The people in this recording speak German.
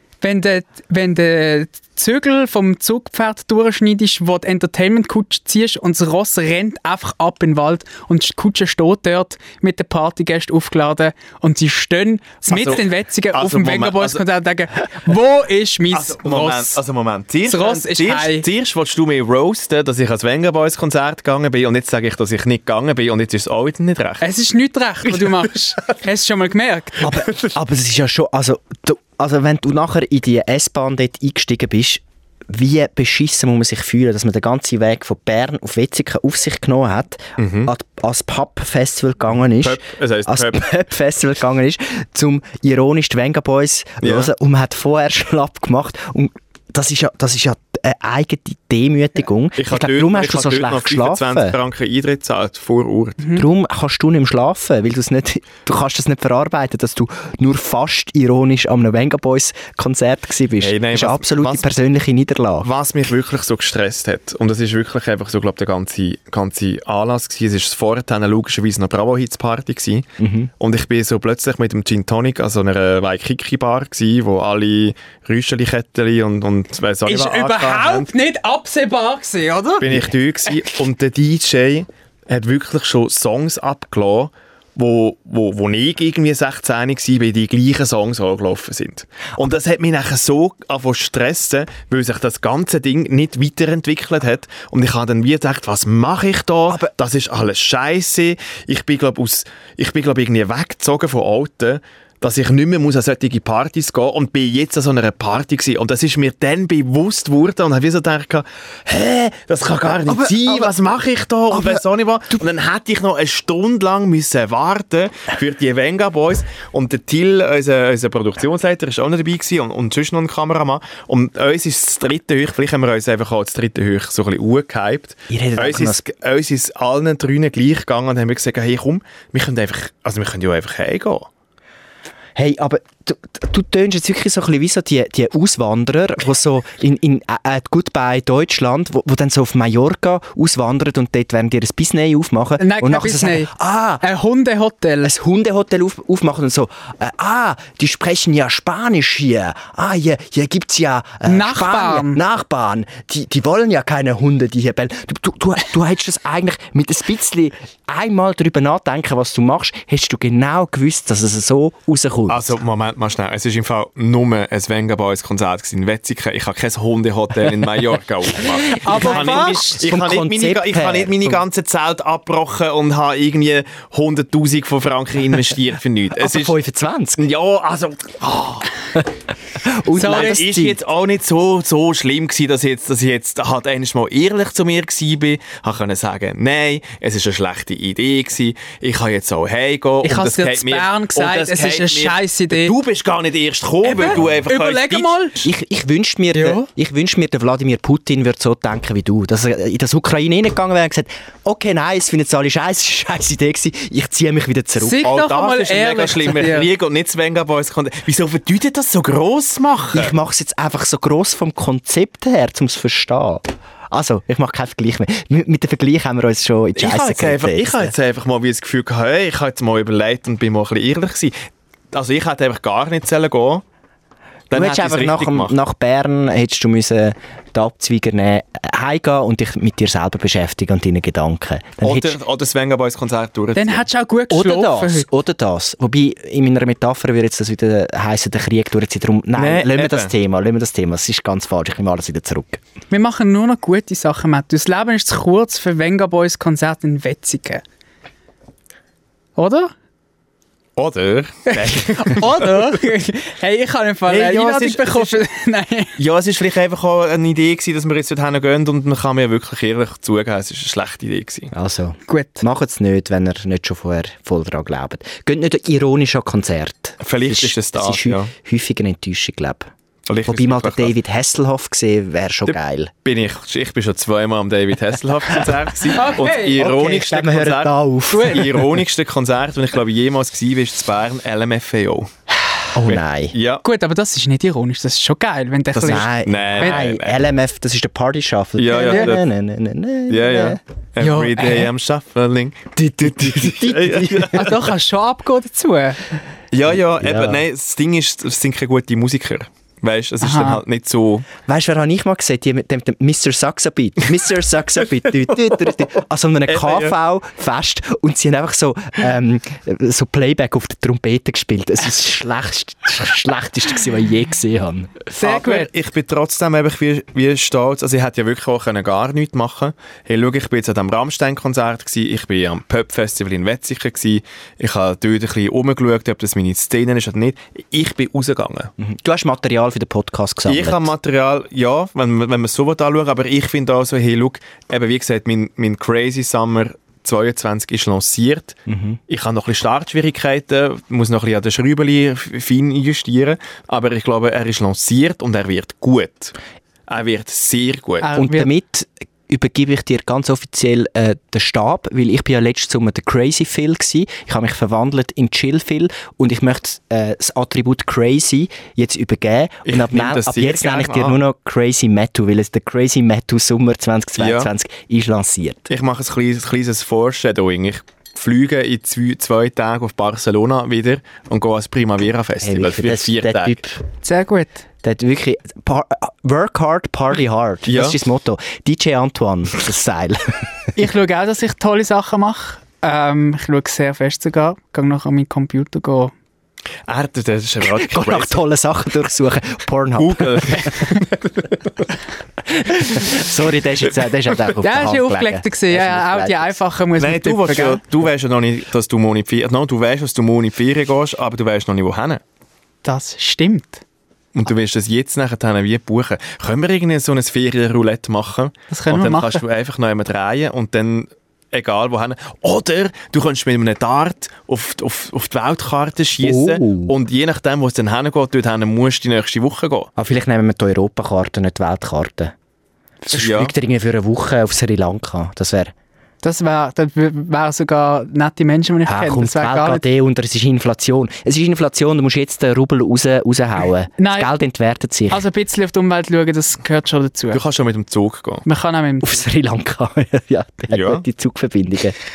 wenn du wenn de Zügel vom Zugpferd durchschneidest, wo die Entertainment-Kutsche ziehst und das Ross rennt einfach ab in den Wald und die Kutsche steht dort mit den Partygästen aufgeladen und sie stehen Also- mit den Wetzigen also auf dem Moment, Vengaboys also- und sagen, wo ist mein also, Moment, Ross? also Moment. Zuerst, Das Ross ist heim. zuerst, zuerst willst du mich roasten, dass ich ans Venga Boys Konzert gegangen bin und jetzt sage ich, dass ich nicht gegangen bin und jetzt ist es auch wieder nicht recht. es ist nicht recht, was du machst. Hast du es schon mal gemerkt? Aber, aber es ist ja schon, also, du, also wenn du nachher in die S-Bahn dort eingestiegen bist, wie beschissen muss man sich fühlen, dass man den ganzen Weg von Bern auf Wetzikon auf sich genommen hat, an die- ans Pub-Festival gegangen ist, Mhm. Pub, es heisst ans Pub. Pub-Festival gegangen ist, zum ironisch die Venga Boys Ja. hören und man hat vorher schlapp gemacht und das ist ja, das ist ja eine eigene Demütigung. Ich, habe glaube, dort- darum hast du habe so dort schlecht noch 25 geschlafen. Franken Eintritt gezahlt vor Ort. Darum kannst du nicht mehr schlafen, weil du's nicht, du kannst das nicht verarbeiten, dass du nur fast ironisch am Venga Boys Konzert gewesen bist. Hey, nein, das ist eine was- absolute was- persönliche Niederlage. Was mich wirklich so gestresst hat, und das ist wirklich einfach so, glaube der ganze, ganze Anlass gewesen. Es ist vorher logischerweise eine Bravo-Hits-Party gewesen. Mhm. Und ich bin so plötzlich mit dem Gin Tonic an so einer Waikiki-Bar gewesen, wo alle Rüscheli-Ketteli und, und weiss auch nicht Ist was angehabt haben. überhaupt nicht absehbar gewesen, oder? Bin ich da gewesen. Und der DJ hat wirklich schon Songs abgelassen, wo, wo, wo ich irgendwie 16 war, bei die gleichen Songs angelaufen sind. Und das hat mich nachher so angefangen zu stressen, weil sich das ganze Ding nicht weiterentwickelt hat. Und ich habe dann wie gedacht, was mache ich da? das ist alles scheiße. Ich bin, glaube ich, bin, glaub, irgendwie weggezogen von Alten dass ich nicht mehr muss an solche Partys gehen und bin jetzt an so einer Party gewesen. Und das ist mir dann bewusst geworden und habe wie so gedacht, hä, das kann gar nicht sein, was mache ich da und weiss auch nicht was. Und dann hätte ich noch eine Stunde lang müssen warten für die Venga Boys und der Till, unser, unser Produktionsleiter, ist auch noch dabei gewesen und, und sonst noch ein Kameramann. Und uns ist das dritte Höch, vielleicht haben wir uns einfach auch das dritte Höch so ein bisschen angehypt. Ihr hättet Uns auch noch ist uns ist allen drüne gleich gegangen und haben gesagt, hey komm, wir können einfach, also wir können ja einfach heimgehen. Hey, aber du, du tönst jetzt wirklich so ein bisschen wie so die, die Auswanderer, die so in, in äh, äh, Goodbye Deutschland, wo, wo dann so auf Mallorca auswandern und dort werden dir ein Disney aufmachen Nein, und kein nachher so Bisney. sagen, ah, Ein Hundehotel. ein Hundehotel auf, aufmachen und so, äh, ah, die sprechen ja Spanisch hier. Ah, hier, hier gibt's ja äh, Nachbarn. Spanier- Nachbarn. Die, die wollen ja keine Hunde, die hier bellen. Du, du, du, du hättest das eigentlich mit ein bisschen einmal darüber nachdenken, was du machst, hättest du genau gewusst, dass es so rauskommt. Also, Moment mal schnell. Es war im Fall nur ein Venga Boys Konzert gewesen in Wetzikon. Ich habe kein Hundehotel in Mallorca aufgemacht. Aber ich habe nicht, was? mein- ich Vom habe nicht, Konzept meine, ich habe nicht meine her. ganze Zelt abgebrochen und habe irgendwie 100'000 von Franken investiert für nichts. Es Aber ist, 25. ja, also, Und Sorry, es ist jetzt auch nicht so, so schlimm gewesen, dass ich jetzt, dass ich jetzt halt eines Mal ehrlich zu mir gewesen bin, habe können sagen, nein, es ist eine schlechte Idee gewesen, ich kann jetzt auch heimgehen. Ich und habe das es dir geht zu mir- Bern und gesagt, das es ist geht eine mir- scheiss Idee. Du bist gar nicht erst gekommen, weil du einfach... Überleg kein mal. Ich, ich wünschte mir, der, ich wünsch mir, der Wladimir Putin würde so denken wie du. Dass er in das Ukraine hingegangen wäre und gesagt okay, nein, es findet jetzt alle scheiße, scheiße Idee gewesen, ich ziehe mich wieder zurück. Sei Auch doch das einmal ist ein mega ehrlich zu schlimmer dir. Krieg und nicht Svenga Boys Konzert. Wieso bedeutet das so gross machen? Ich mache es jetzt einfach so gross vom Konzept her, um es zu verstehen. Also, ich mache keinen Vergleich mehr. Mit, mit dem Vergleich haben wir uns schon in die Ich habe Scheiße jetzt, einfach, ich habe jetzt einfach mal wie das Gefühl gehabt, hey, ich habe jetzt mal überlegt und bin mal ein bisschen ehrlich gewesen. Also ich hätte einfach gar nicht sollen gehen. Dann Du hätte hättest ich es einfach richtig nach, dem- gemacht. nach Bern hättest du müssen den Abzweiger nehmen, äh, heimgehen und dich mit dir selber beschäftigen und deinen Gedanken. Dann hättest- Oder, oder Svenga Boys Konzert durchziehen. Dann hättest du auch gut Oder geschlafen das, heute. oder das. Wobei, in meiner Metapher würde jetzt das wieder heißen, der Krieg durchzieht. Darum, nein, Nein, lassen wir eben. das Thema, lassen wir das Thema. Es ist ganz falsch, ich nehme alles wieder zurück. Wir machen nur noch gute Sachen, Matt. Das Leben ist zu kurz für Venga Boys Konzert in Wetzikon. Oder? Oder? Oder? hey, ich habe im Fall Hey, eine ja, es Einladung ist- bekommen. für- Nein. ja, es war vielleicht einfach auch eine Idee, gewesen, dass wir jetzt dort hingehen und man kann mir wirklich ehrlich zugeben, es war eine schlechte Idee. Gewesen. Also, Gut. macht es nicht, wenn ihr nicht schon vorher voll daran glaubt. Geht nicht ironisch an Konzerte. Vielleicht ist es das, Es ist hü- ja. häufig eine Enttäuschung, glaube ich. Vielleicht Wobei ist mal es den einfach das. David Hasselhoff gesehen wäre schon Der- geil. Bin ich, ich bin schon zweimal am David Hasselhoff-Konzert gewesen. Okay. Und das ironischste Okay, ich glaube, wir hören Konzert, da auf. das ironischste Konzert, das ich glaube jemals gesehen war, ist in Bern LMFAO. Oh nein. Ja. Gut, aber das ist nicht ironisch, das ist schon geil, wenn der Das ein bisschen- Nein. Nein, Nein, LMF, das ist der Party Shuffle. Ja, ja, das- nein, nein, nein, nein. Ja, ja. Äh, Ja, Every day I'm shuffling. Ja, ja. Ah, da kannst du schon abgehen dazu. Äh, Ja, ja, Ja. eben, nein, das Ding ist, es sind keine guten Musiker. Weißt du, es ist Aha. dann halt nicht so. Weißt du, wer habe ich mal gesehen? Die mit dem, dem Mr. Saxabeat. Mr. Saxabeat. Du, du, du, du. Also an einem KV-Fest und sie haben einfach so, ähm, so Playback auf der Trompete gespielt. Es war das schlechteste, schlechteste, gewesen, was ich je gesehen habe. Sehr Aber gut. ich bin trotzdem eben wie, wie stolz. Also, ich hätte ja wirklich auch können gar nichts machen Hey, schau, ich bin jetzt an dem Rammstein-Konzert, gewesen, ich bin am Pöpp-Festival in Wetzikon, gewesen, ich habe dort ein bisschen rumgeschaut, ob das meine Szene ist oder nicht. Ich bin rausgegangen. Du hast Material für den Podcast gesammelt. Ich habe Material, ja, wenn, man- wenn man so anschaut, aber ich finde auch so, hey, look, eben wie gesagt, mein, mein Crazy Summer 22 ist lanciert. Mhm. Ich habe noch ein bisschen Startschwierigkeiten, muss noch ein bisschen an den Schrauben fein justieren, aber ich glaube, er ist lanciert und er wird gut. Er wird sehr gut. Er Und wird- damit übergebe ich dir ganz offiziell äh, den Stab, weil ich bin ja letztes Sommer der Crazy Phil gsi. Ich habe mich verwandelt in Chill Phil und ich möchte äh, das Attribut Crazy jetzt übergeben Ich und ab, nehme na- das ab sehr jetzt nenne ich gerne dir an. nur noch Crazy Mattu, weil es der Crazy Mattu Sommer 2022 ist lanciert. Ich mache ein kleines, kleines Foreshadowing. Ich fliege in zwei, zwei Tagen auf Barcelona wieder und gehe ans Primavera Hey, Festival für das- vier der Tage. Typ, Sehr gut. der hat wirklich par Work hard, party hard. Ja. Das ist das Motto. DJ Antoine, das Seil. Ich schaue auch, dass ich tolle Sachen mache. Ähm, ich schaue sehr fest sogar. Ich gehe noch an meinen Computer gehen. Er, das ist ein Geh nach tollen Sachen durchsuchen. Pornhub. Google. Sorry, der ist jetzt der ist halt auch auf Der der Hand war ja gelegen. aufgelegt. gewesen. Der ist Ja, ja, auch die aufgelegt. einfachen muss Nein, man du, tippen, willst ja, gell? du weißt ja noch nicht, dass du morgen in die Ferien... No, du weißt, dass du morgen in die Ferien gehst, aber du weißt noch nicht, wohin. Das stimmt. Und du wirst das jetzt nachher wie buchen. Können wir irgendwie so ein Ferienroulette machen? Das können und wir dann machen. kannst du einfach noch einmal drehen und dann... Egal wohin. Oder du kannst mit einem Dart auf, die- auf, auf die Weltkarte schießen Oh. und je nachdem, wo es dann hingeht, dort hin musst du die nächste Woche gehen. Aber vielleicht nehmen wir die Europakarte, nicht die Weltkarte. Sonst Ja. fliegt er irgendwie für eine Woche auf Sri Lanka. Das wäre... Das wären das wär wären sogar nette Menschen, die ich Ah, kenne. kommt Das die wäre gar Welt nicht. geht eh unter, es ist Inflation. Es ist Inflation, du musst jetzt den Rubel raus, raushauen. Nein. Das Geld entwertet sich. Also ein bisschen auf die Umwelt schauen, das gehört schon dazu. Du kannst schon mit dem Zug gehen. Man kann auch mit auf Sri Lanka. ja, der hat Ja. gute Zugverbindungen.